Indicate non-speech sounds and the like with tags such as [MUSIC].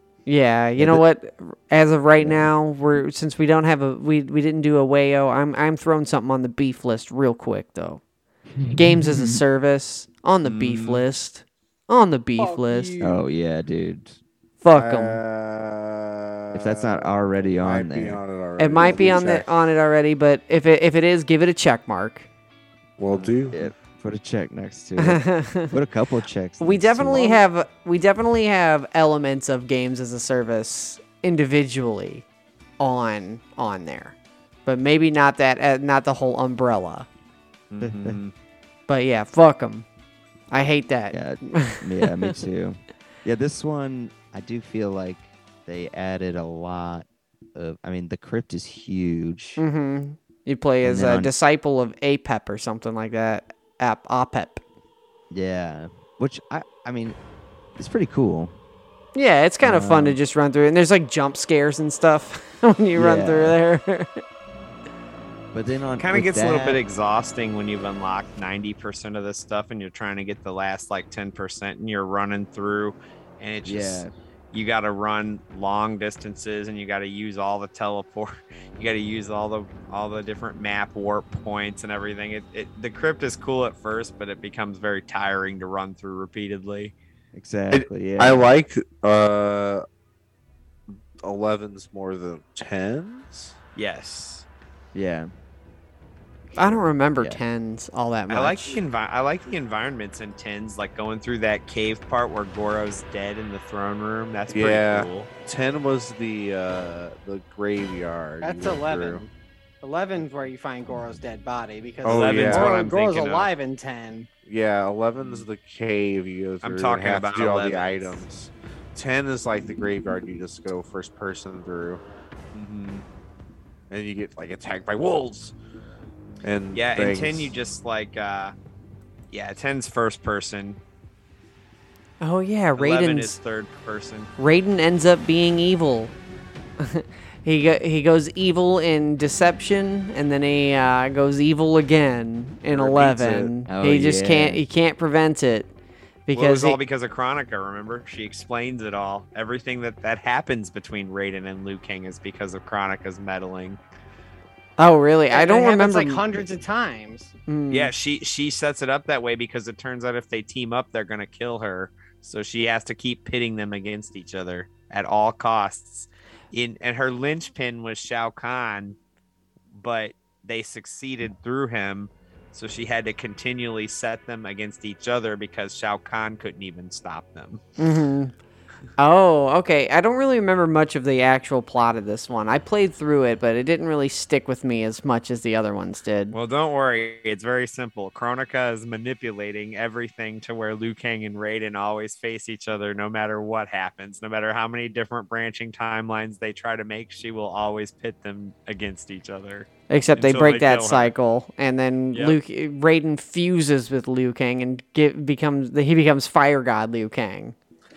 Yeah, you Yeah, know the- what? As of right Yeah. now, we're since we don't have a we we didn't do a wayo. I'm I'm throwing something on the beef list real quick though. Games [LAUGHS] as a service on the beef Mm. list. On the beef Fuck list. you. oh yeah, dude. Fuck them. Uh, If that's not already on might be there, on it already. it might be We'll on check. the on it already, but if it if it is, give it a check mark. We'll do. Yeah. put a check next to it. [LAUGHS] Put a couple checks. next we to it. definitely have we definitely have elements of games as a service individually on on there but maybe not that uh, not the whole umbrella Mm-hmm. [LAUGHS] but yeah fuck them i hate that Yeah, [LAUGHS] yeah, me too. Yeah, this one I do feel like they added a lot of. I mean, the crypt is huge. hmm you play And as then a on- disciple of apep or something like that Ap- apep Yeah, which I I mean, it's pretty cool. yeah it's kind of fun to Um, just run through and there's like jump scares and stuff [LAUGHS] when you run through there [LAUGHS] But then on Kind of with gets a little bit that- exhausting when you've unlocked 90% of the stuff and you're trying to get the last like 10% and you're running through and it's just yeah, you got to run long distances and you got to use all the teleport [LAUGHS] you got to use all the all the different map warp points and everything it, it the crypt is cool at first but it becomes very tiring to run through repeatedly exactly. yeah, I like uh, 11s more than 10s. yes yeah, i don't remember Yeah. tens all that much I like the envi- I like the environments in tins, like going through that cave part where Goro's dead in the throne room. That's pretty Yeah. cool. 10 was the uh, the graveyard. you That's went 11. 11 is where you find Goro's dead body because Oh, 11 is yeah. what I'm Goro's thinking of. alive in 10. through. Yeah, 11's the cave you go through. and Hmm. talking have about to do all the 11s. items. 10 is like the graveyard you just go first person through. Mm-hmm. And you get like attacked by wolves. And Yeah, in things. tin you just like uh yeah, ten's first person. oh yeah Eleven raiden's is third person. Raiden ends up being evil. [LAUGHS] he go- he goes evil in deception, and then he uh, goes evil again Repeats in it. eleven. Oh, he just yeah. can't he can't prevent it Well, it was because all he- because of Chronica. Remember, she explains it all. Everything that that happens between Raiden and Liu Kang is because of Chronica's meddling. oh really I It don't happens, remember like hundreds of times. Mm. Yeah, she she sets it up that way because it turns out if they team up, they're gonna kill her. So she has to keep pitting them against each other at all costs. In and her linchpin was Shao Kahn, but they succeeded through him. So she had to continually set them against each other because Shao Kahn couldn't even stop them. Mm-hmm. Oh, okay. I don't really remember much of the actual plot of this one. I played through it, but it didn't really stick with me as much as the other ones did. Well, don't worry. It's very simple. Kronika is manipulating everything to where Liu Kang and Raiden always face each other no matter what happens. No matter how many different branching timelines they try to make, she will always pit them against each other. Except they until break that kill her. cycle, and then Yep. Luke Raiden fuses with Liu Kang and get, becomes he becomes Fire God Liu Kang.